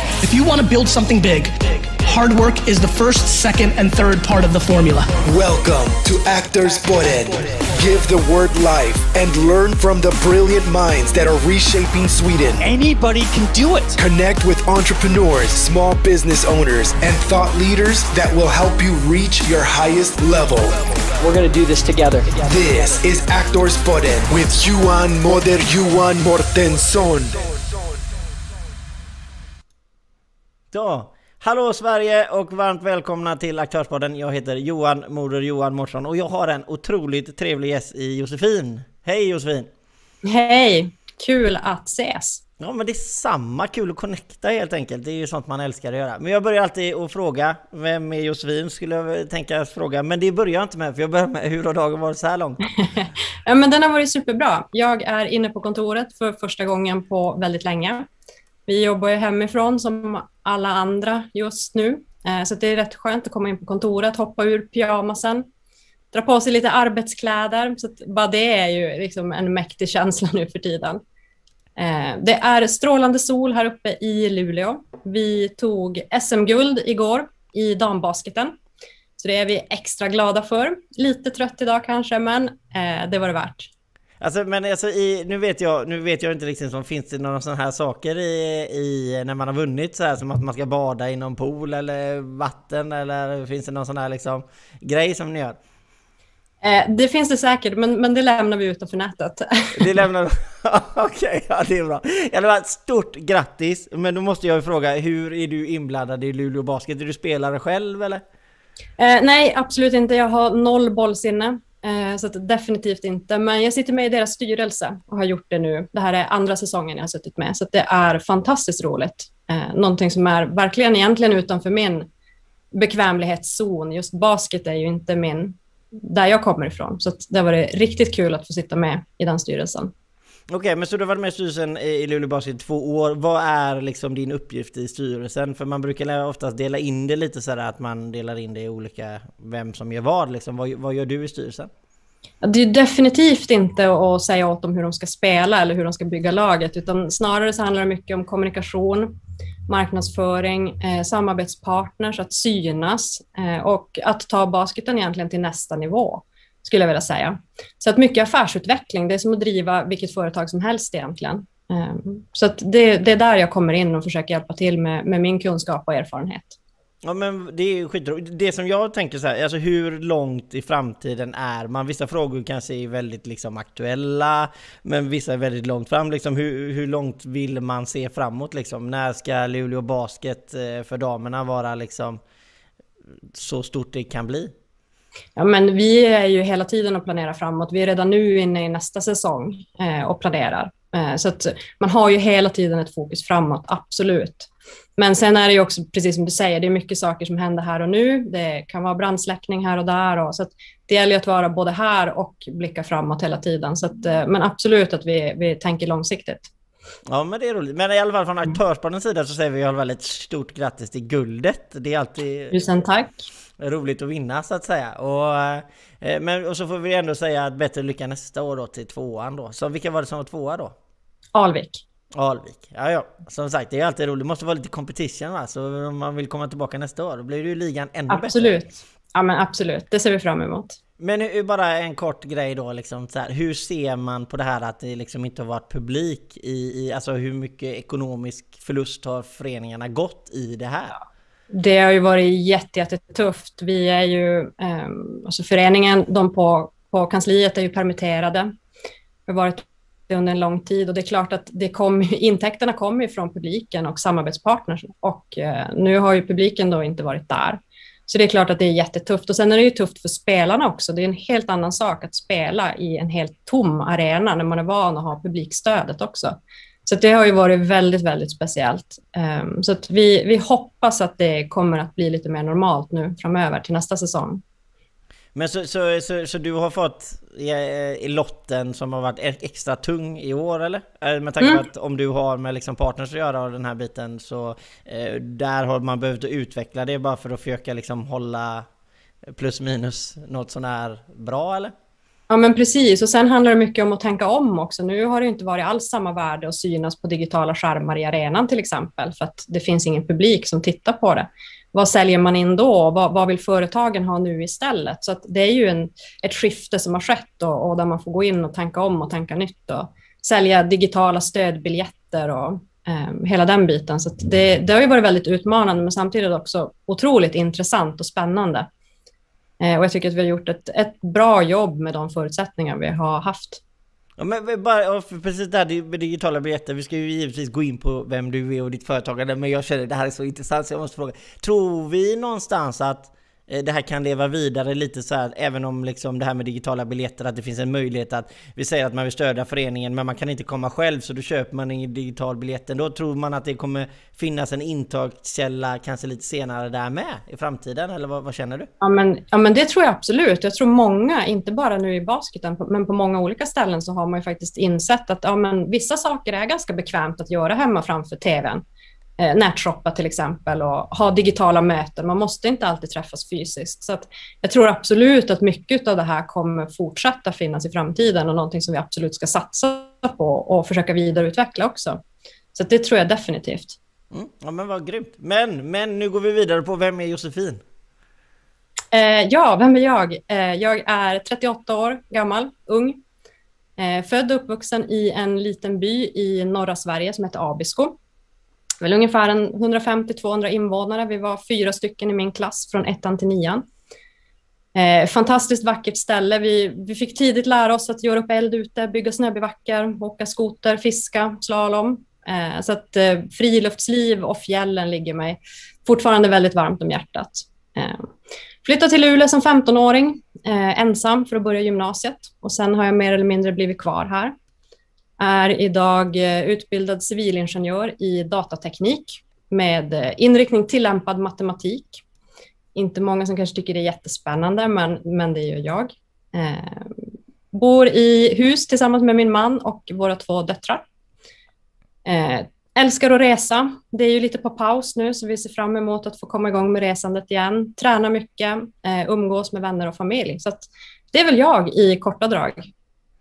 If you want to build something big, hard work is the first, second, and third part of the formula. Welcome to Actors Podden. Give the word life and learn from the brilliant minds that are reshaping Sweden. Anybody can do it. Connect with entrepreneurs, small business owners, and thought leaders that will help you reach your highest level. We're going to do this together. This is Actors Podden with Johan Moder Johan Mortensson. Så, hallå Sverige och varmt välkomna till Aktörspodden. Jag heter Johan Moder Johan Mårtsson och jag har en otroligt trevlig gäst i Josefin. Hej Josefin! Hej! Kul att ses! Ja men det är samma, kul att connecta helt enkelt. Det är ju sånt man älskar att göra. Men jag börjar alltid att fråga, vem är Josefin? Skulle jag tänka fråga. Men det börjar jag inte med, för jag börjar med hur har dagen varit så här långt? ja men den har varit superbra. Jag är inne på kontoret för första gången på väldigt länge. Vi jobbar ju hemifrån som alla andra just nu, eh, så det är rätt skönt att komma in på kontoret, hoppa ur pyjamasen, dra på sig lite arbetskläder. Så bara det är ju liksom en mäktig känsla nu för tiden. Eh, det är strålande sol här uppe i Luleå. Vi tog SM-guld igår i dambasketen. Så det är vi extra glada för. Lite trött idag kanske, men eh, det var det värt. Alltså men alltså i, nu vet jag, nu vet jag inte riktigt om finns det några sådana här saker i, i, när man har vunnit så här som att man ska bada i någon pool eller vatten eller finns det någon sån här liksom grej som ni gör? Eh, det finns det säkert, men, men det lämnar vi utanför nätet. Det lämnar Okej, okay, ja det är bra. Stort grattis! Men då måste jag fråga, hur är du inblandad i Luleå Basket? Är du spelare själv eller? Eh, nej, absolut inte. Jag har noll bollsinne. Eh, så definitivt inte. Men jag sitter med i deras styrelse och har gjort det nu. Det här är andra säsongen jag har suttit med, så det är fantastiskt roligt. Eh, någonting som är verkligen egentligen utanför min bekvämlighetszon. Just basket är ju inte min, där jag kommer ifrån. Så det har varit riktigt kul att få sitta med i den styrelsen. Okej, okay, men så du har varit med i styrelsen i Luleå Basket i två år. Vad är liksom din uppgift i styrelsen? För man brukar oftast dela in det lite sådär att man delar in det i olika, vem som gör vad liksom. Vad, vad gör du i styrelsen? Det är definitivt inte att säga åt dem hur de ska spela eller hur de ska bygga laget, utan snarare så handlar det mycket om kommunikation, marknadsföring, eh, samarbetspartners, att synas eh, och att ta basketen egentligen till nästa nivå skulle jag vilja säga. Så att mycket affärsutveckling, det är som att driva vilket företag som helst egentligen. Eh, så att det, det är där jag kommer in och försöker hjälpa till med, med min kunskap och erfarenhet. Ja men det är skitroligt. Det som jag tänker så här, alltså hur långt i framtiden är man? Vissa frågor kanske är väldigt liksom aktuella, men vissa är väldigt långt fram. Liksom, hur, hur långt vill man se framåt liksom? När ska Luleå Basket eh, för damerna vara liksom så stort det kan bli? Ja, men vi är ju hela tiden och planerar framåt. Vi är redan nu inne i nästa säsong eh, och planerar. Eh, så att man har ju hela tiden ett fokus framåt, absolut. Men sen är det ju också, precis som du säger, det är mycket saker som händer här och nu. Det kan vara brandsläckning här och där. Och, så det gäller att vara både här och blicka framåt hela tiden. Så att, eh, men absolut att vi, vi tänker långsiktigt. Ja men det är roligt. Men i alla fall från aktörspoddens sida så säger vi i alla fall ett stort grattis till guldet. Det är alltid... Tusen tack roligt att vinna så att säga. Och, eh, men, och så får vi ändå säga att bättre lycka nästa år då till tvåan då. Så vilka var det som var tvåa då? Alvik. Alvik, ja ja. Som sagt, det är alltid roligt. Det måste vara lite competition va? Så om man vill komma tillbaka nästa år, då blir ju ligan ännu absolut. bättre. Absolut. Ja men absolut, det ser vi fram emot. Men bara en kort grej då, liksom, så här, hur ser man på det här att det liksom inte har varit publik i, i, alltså hur mycket ekonomisk förlust har föreningarna gått i det här? Det har ju varit jättetufft. Vi är ju, eh, alltså föreningen, de på, på kansliet är ju permitterade. Vi har varit det under en lång tid och det är klart att det kom, intäkterna kommer från publiken och samarbetspartners och eh, nu har ju publiken då inte varit där. Så det är klart att det är jättetufft och sen är det ju tufft för spelarna också. Det är en helt annan sak att spela i en helt tom arena när man är van att ha publikstödet också. Så det har ju varit väldigt, väldigt speciellt. Ehm, så att vi, vi hoppas att det kommer att bli lite mer normalt nu framöver till nästa säsong. Men så, så, så, så du har fått i, i, lotten som har varit extra tung i år eller? Eh, med tanke på mm. att om du har med liksom partners att göra och den här biten så eh, där har man behövt utveckla det bara för att försöka liksom hålla plus minus något sånär bra eller? Ja, men precis. Och sen handlar det mycket om att tänka om också. Nu har det inte varit alls samma värde att synas på digitala skärmar i arenan till exempel, för att det finns ingen publik som tittar på det. Vad säljer man in då? Vad, vad vill företagen ha nu istället? Så det är ju en, ett skifte som har skett och, och, där man får gå in och tänka om och tänka nytt och sälja digitala stödbiljetter och eh, hela den biten. Så det, det har ju varit väldigt utmanande, men samtidigt också otroligt intressant och spännande. Eh, och jag tycker att vi har gjort ett, ett bra jobb med de förutsättningar vi har haft. Ja, men bara, precis det här med digitala biljetter, vi ska ju givetvis gå in på vem du är och ditt företagande, men jag känner att det här är så intressant så jag måste fråga. Tror vi någonstans att Eh, det här kan leva vidare lite så här, även om liksom det här med digitala biljetter, att det finns en möjlighet att vi säger att man vill stödja föreningen, men man kan inte komma själv, så då köper man en digital biljett. Då tror man att det kommer finnas en intagskälla kanske lite senare där med i framtiden, eller vad, vad, känner du? Ja men, ja, men det tror jag absolut. Jag tror många, inte bara nu i basketen, men på många olika ställen så har man ju faktiskt insett att ja, men vissa saker är ganska bekvämt att göra hemma framför TVn eh, nätshoppa till exempel och ha digitala möten. Man måste inte alltid träffas fysiskt. Så jag tror absolut att mycket av det här kommer fortsätta finnas i framtiden och någonting som vi absolut ska satsa på och försöka vidareutveckla också. Så det tror jag definitivt. Mm, ja men vad grymt. Men, men nu går vi vidare på vem är Josefin? Eh, ja, vem är jag? Eh, jag är 38 år gammal, ung. Eh, född och uppvuxen i en liten by i norra Sverige som heter Abisko väl ungefär 150-200 invånare. Vi var fyra stycken i min klass från ettan till nian. Eh, fantastiskt vackert ställe. Vi, vi fick tidigt lära oss att göra upp eld ute, bygga snöbivacker, åka skoter, fiska, slalom. Eh, så att eh, friluftsliv och fjällen ligger mig fortfarande väldigt varmt om hjärtat. Eh, flyttade till Luleå som 15-åring, eh, ensam för att börja gymnasiet och sen har jag mer eller mindre blivit kvar här är idag eh, utbildad civilingenjör i datateknik med eh, inriktning tillämpad matematik. Inte många som kanske tycker det är jättespännande, men, men det gör jag. Eh, bor i hus tillsammans med min man och våra två döttrar. Eh, älskar att resa. Det är ju lite på paus nu, så vi ser fram emot att få komma igång med resandet igen. Tränar mycket, eh, umgås med vänner och familj. Så det är väl jag i korta drag.